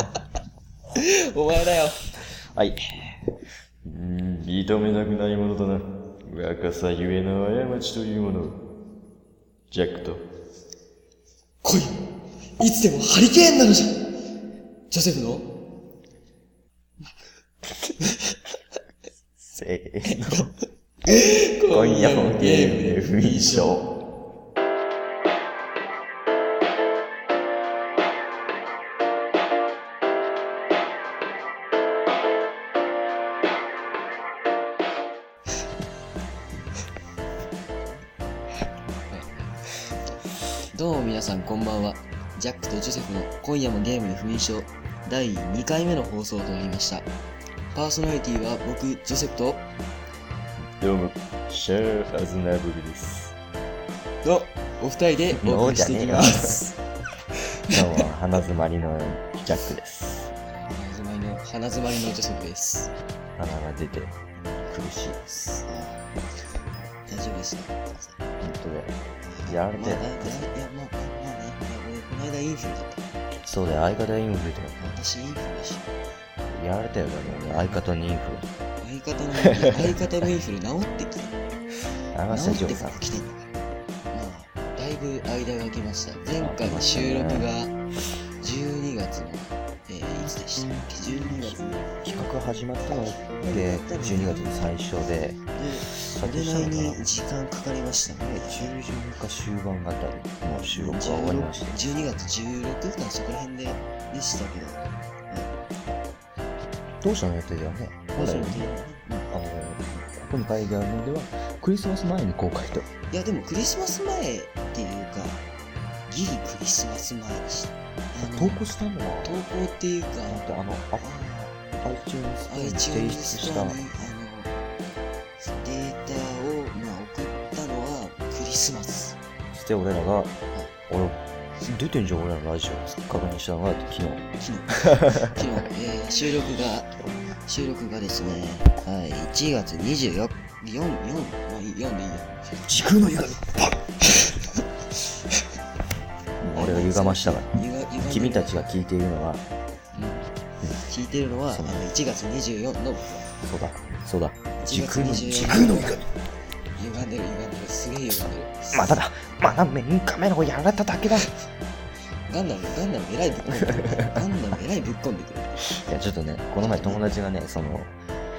お前だよ。はい。うーん、認めなくないものだな。若さゆえの過ちというものを。ジャックと、来い。いつでもハリケーンなのじゃ。ジョセフのせーの。今夜もゲームで不眠症。 どうも皆さんこんばんは。ジャックとジョセフの今夜もゲームで不眠症第2回目の放送となりました。パーソナリティは僕、ジョセフと、どうも、シャーアズナブルです。のお二人でお送りしていきます。どうも、花詰まりのジャックです。鼻詰まりの、鼻詰まりのジョセフです。鼻が出て苦しいです。大丈夫ですか本当だよ。やられまあ、てだるいだいいや、まあ、まあね、いや俺、この間インフルだっそうだよ、相方インフルだよ。た。私、インフルだし、やられたよ、だから俺相方にインフ相方の、相方のインフル治ってきた。ル。長治瀬っ城てさかんら。来てんだから。まあ、だいぶ間が空きました。前回の収録が12月の、えー、いつでしたっけ ?12 月の。企画始まったので、12月の最初で、それなりに時間かかりましたね。中旬か終盤あたりの収録が終わりまして、 16 12月16日そこら辺ででしたけど、当初の予定ではね、本来はうねんあの、ここに会議があるのでは、クリスマス前に公開と。いやでもクリスマス前っていうかギリクリスマス前でしたあの投稿したのは、投稿っていうかなんとあの、ああ iTunes あに提出 iTunes しスたトアにあのデータを、まあ、送ったのはクリスマスして俺らが、俺、出てんじゃん、俺らのラジオ。確認したのが、昨日。昨日昨日、えー収録が収録がですね、はい、1月24 4 4まあいい4でいいよ 時空の歪み。俺が歪ましたから。ゆがゆが君たちが聞いているのは、うん聞いてるのはあそうの1月24のそうだ、そうだ、時1月空の、 24時空の歪み。歪んでる歪んでるすげえ歪んでるまただ、まだメインカメラをやられただけだ。いガンダムガンダムえらいぶっこんでくるガンダムえらいぶっこんでくるや、ちょっとね、この前友達がね、その、